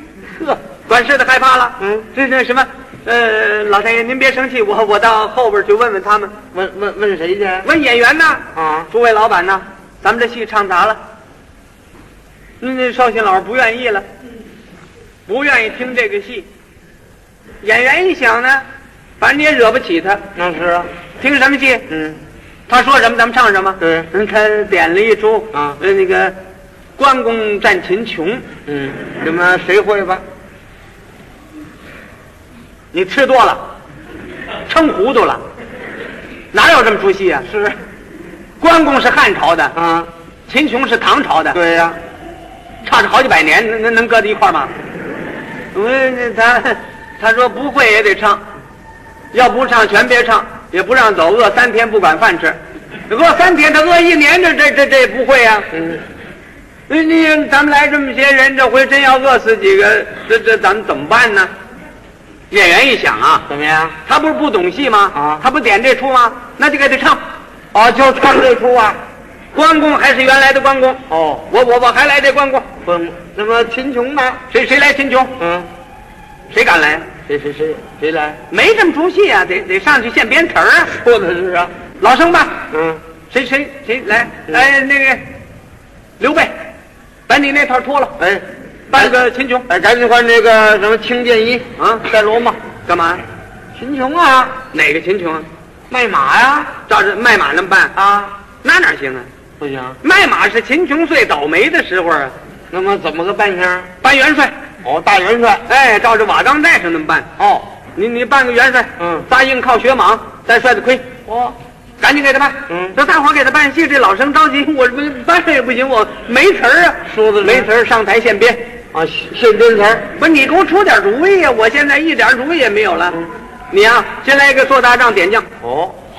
呵，管事的害怕了，嗯，这这什么？呃，老太爷您别生气，我我到后边去问问他们，问问问谁去？问演员呢？啊，诸位老板呢？咱们这戏唱砸了，那那绍兴老师不愿意了，不愿意听这个戏。演员一想呢，反正你也惹不起他，那是啊。听什么戏？嗯，他说什么咱们唱什么。对嗯，他点了一出啊呃，那个关公战秦琼，嗯，你们谁会吧？你吃多了，撑糊涂了，哪有这么出戏啊？是关公是汉朝的，啊，秦琼是唐朝的，对呀、差着好几百年，能能能搁在一块儿吗？我那他他说不会也得唱，要不唱全别唱，也不让走，饿三天不管饭吃，饿三天他饿一年，这这这这不会呀、嗯，那你咱们来这么些人，这回真要饿死几个，这这咱们怎么办呢？演员一想啊，怎么样？他不是不懂戏吗？啊他不点这出吗？那就给他唱。哦，就唱这出啊。关公还是原来的关公，哦，我我我还来这关公，不，那么秦琼呢？谁谁来秦琼？嗯，谁敢来？谁谁谁谁来？没这么出戏啊，得得上去现编词儿啊。说的是啊。老生吧，嗯，谁谁谁来？嗯哎，那个刘备，把你那套脱了，哎，扮个秦琼哎，赶紧换这个什么青箭衣，啊？带罗帽。干嘛？秦琼啊，哪个秦琼啊？卖马呀、照着卖马那么办啊？，那哪行啊？不行。卖马是秦琼最倒霉的时候啊，那么怎么个扮相？扮元帅，哦，大元帅。哎，照着瓦岗寨上那么办。哦，你你扮个元帅，嗯扎硬靠学蟒，带帅子盔，哦，赶紧给他办。嗯这大伙儿给他办戏，这老生着急，我不办也不行，我没词儿啊，说的是没词儿，上台现编。啊，现现真词儿。不是你给我出点主意呀、我现在一点主意也没有了。嗯你呀、先来一个做大仗点将，哦，